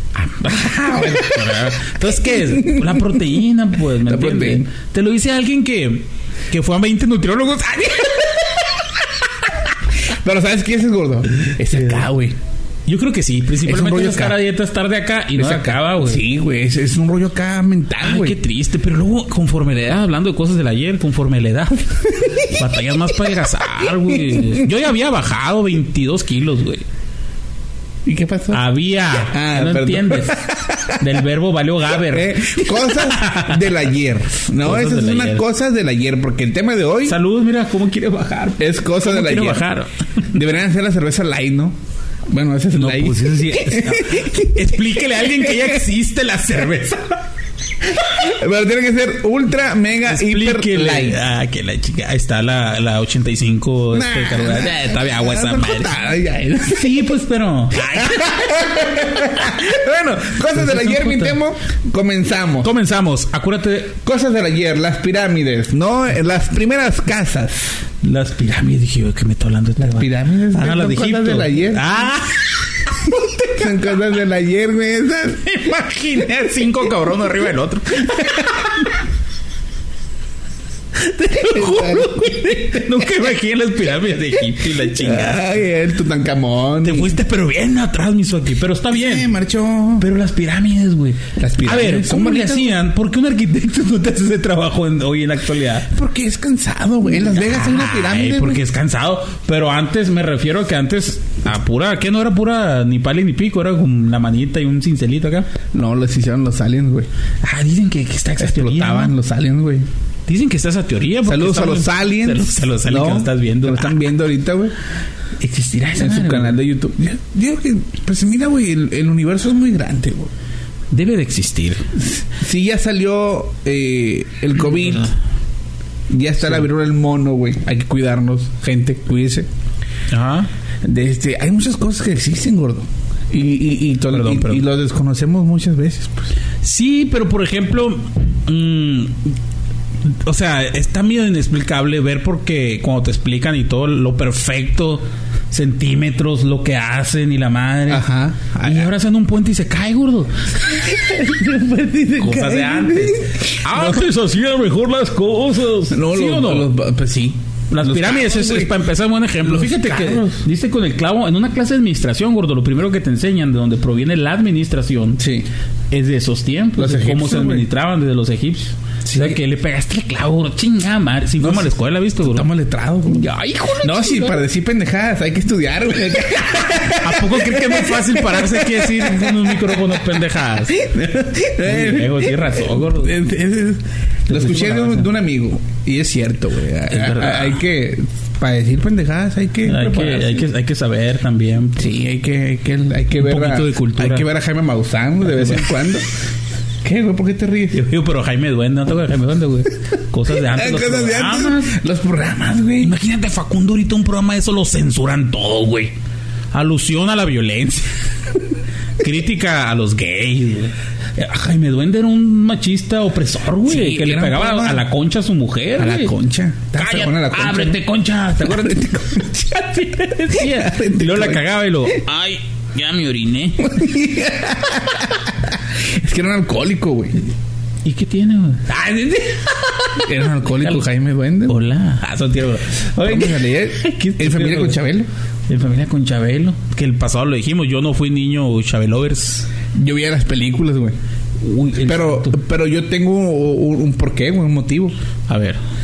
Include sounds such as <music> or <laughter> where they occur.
Ah, <laughs> bueno, pero, Entonces, ¿qué es? La proteína, pues, ¿me La entiendes? proteína. Te lo dice alguien que, que fue a 20 nutriólogos. <laughs> ¡Ay! Pero ¿sabes quién es el gordo? Eh, Es acá, güey. Yo creo que sí. Principalmente rollo no estar acá. a dieta, estar de acá y Es no de acá. acá, güey. Sí, güey. Es, es un rollo acá mental, Ay, qué güey. triste. Pero luego, conforme la edad, hablando de cosas del ayer, conforme la <laughs> edad, batallas más para adelgazar, güey. Yo ya había bajado 22 kilos, güey. ¿Y qué pasó? Había. Ah, no perdón. entiendes. Del verbo valió Gaber. Eh, cosas del ayer. No, Cosas esas del son una ayer. cosa del ayer, porque el tema de hoy Salud, mira cómo quiere bajar. es cosa ¿Cómo del quiere ayer. bajar? Deberían hacer la cerveza light, ¿no? Bueno, esa es No, light. pues eso sí es- no. Explíquele a alguien que ya existe la cerveza. Pero tiene que ser ultra, mega, hiper light. Explíquele. Ah, que la chica. Ahí está la, la 85. Nah, este, cargada. nah, Eh, Está de agua esa no, madre. nada, ya. Sí, pues, pero. <laughs> bueno, cosas del ayer, mi temo. Comenzamos. Comenzamos. Acuérdate Cosas del ayer, las pirámides, ¿no? Las primeras casas. las pirámides. Dije yo que me está hablando este Las pirámides, Ah, güey, las son de Egipto. cosas del ayer. Ah, Son cosas del ayer, güey. Esas. <laughs> me <laughs> imaginé cinco cabrones arriba del otro. <laughs> Te lo juro, güey. Nunca imaginé las pirámides de Egipto y la chingada. Ay, el Tutankamón. Te fuiste, pero bien atrás, mi aquí. Pero está Eh, bien. marchó. Pero las pirámides, güey. Las pirámides A ver, son ¿cómo le bonitas, hacían? ¿Por qué un arquitecto no te hace ese trabajo en- hoy en la actualidad? Porque es cansado, güey. En Las Vegas hay una Ay, pirámide. porque güey. es cansado. Pero antes me refiero a que antes, a pura, que no era pura ni pali ni pico, era con la manita y un cincelito acá. No, los hicieron los aliens, güey. Ah, dicen que, que está esa teoría. Explotaban ¿no? los aliens, güey. Dicen que está esa teoría. porque Saludos a estamos- los aliens. Ah, Saludos a los aliens que nos estás viendo. que Nos están viendo ahorita, güey. ¿Existirá esa En su madre, canal güey? de YouTube. Yo digo que, pues mira, güey, el, el universo es muy grande, güey. Debe de existir. Si ya salió eh, el COVID, ya está la viruela del mono, güey. Hay que cuidarnos, gente, cuídese. Ajá. De este, hay muchas cosas que existen, gordo. Y, y, y, to- Perdón, y- perdón. y lo desconocemos muchas veces, <laughs> pues. Sí, pero por ejemplo, mm, o sea, está medio inexplicable ver porque cuando te explican y todo lo perfecto, centímetros, lo que hacen y la madre. Ajá. Y ahora hacen un puente y se cae, gordo. Pues Cosas de antes. Ah, Antes hacían mejor las cosas. No, ¿Sí los- o no? los- pues sí. Las Los pirámides carros, es- es, güey. para empezar un buen ejemplo. Los Fíjate carros. que diste con el clavo en una clase de administración, gordo. Lo primero que te enseñan de donde proviene la administración Sí. es de esos tiempos, Los de cómo egipcios, se güey. administraban desde los egipcios. Sí. O sea, que le pegaste el clavo, gordo. Chinga, madre. Si No, fuimos a sí. la escuela, ¿viste, gordo? Estamos letrados, güey. Ya, hijo de No, la sí, chingada. para decir pendejadas, hay que <laughs> estudiar, güey. ¿A poco crees que es muy fácil pararse aquí y decir en un micrófono pendejadas? Eh, Diego, tienes razón, <laughs> gordo. es- es- Lo escuché de un, de un amigo y es cierto, güey. A- verdad. a- Hay que, para decir pendejadas, hay que. Hay que, prepararse. hay, que, hay que saber también. Sí, hay que, hay que, hay que Un ver. poquito a, de cultura. Hay que ver a Jaime Maussan de <laughs> vez en cuando. ¿Qué, güey? ¿Por qué te ríes? Yo digo, pero Jaime Duende, no toca Jaime Duende, güey. Cosas de antes. Eh, los <laughs> cosas de antes. programas. Los programas, güey. Imagínate Facundo ahorita un programa de eso lo censuran todo, güey. Alusión a la violencia. <laughs> Crítica a los gays. güey. Eh, Jaime Duende era un machista opresor, güey. Sí, que le era un pegaba programa- a la concha a su mujer. A la güey. concha. Está Cállate, fregona la concha, ábrete, ¿no? <laughs> concha. ¿Te acuerdas? <laughs> Acuérdate, Sí, decía. y luego la cagaba y lo. Ay, Ya me <laughs> oriné. <laughs> Es que era un alcohólico, güey. ¿Y qué tiene? güey? Ah, Era un alcohólico Jaime Duende. Hola. Ah, son tíos, bro. Oye, Vamos a leer. <laughs> ¿Qué En estúpido, familia con güey? Chabelo. En familia con Chabelo. Que el pasado lo dijimos, yo no fui niño Chabelovers. Yo veía las películas, güey. Uy, el Pero, santo. pero yo tengo un, un porqué, güey, un motivo. A ver.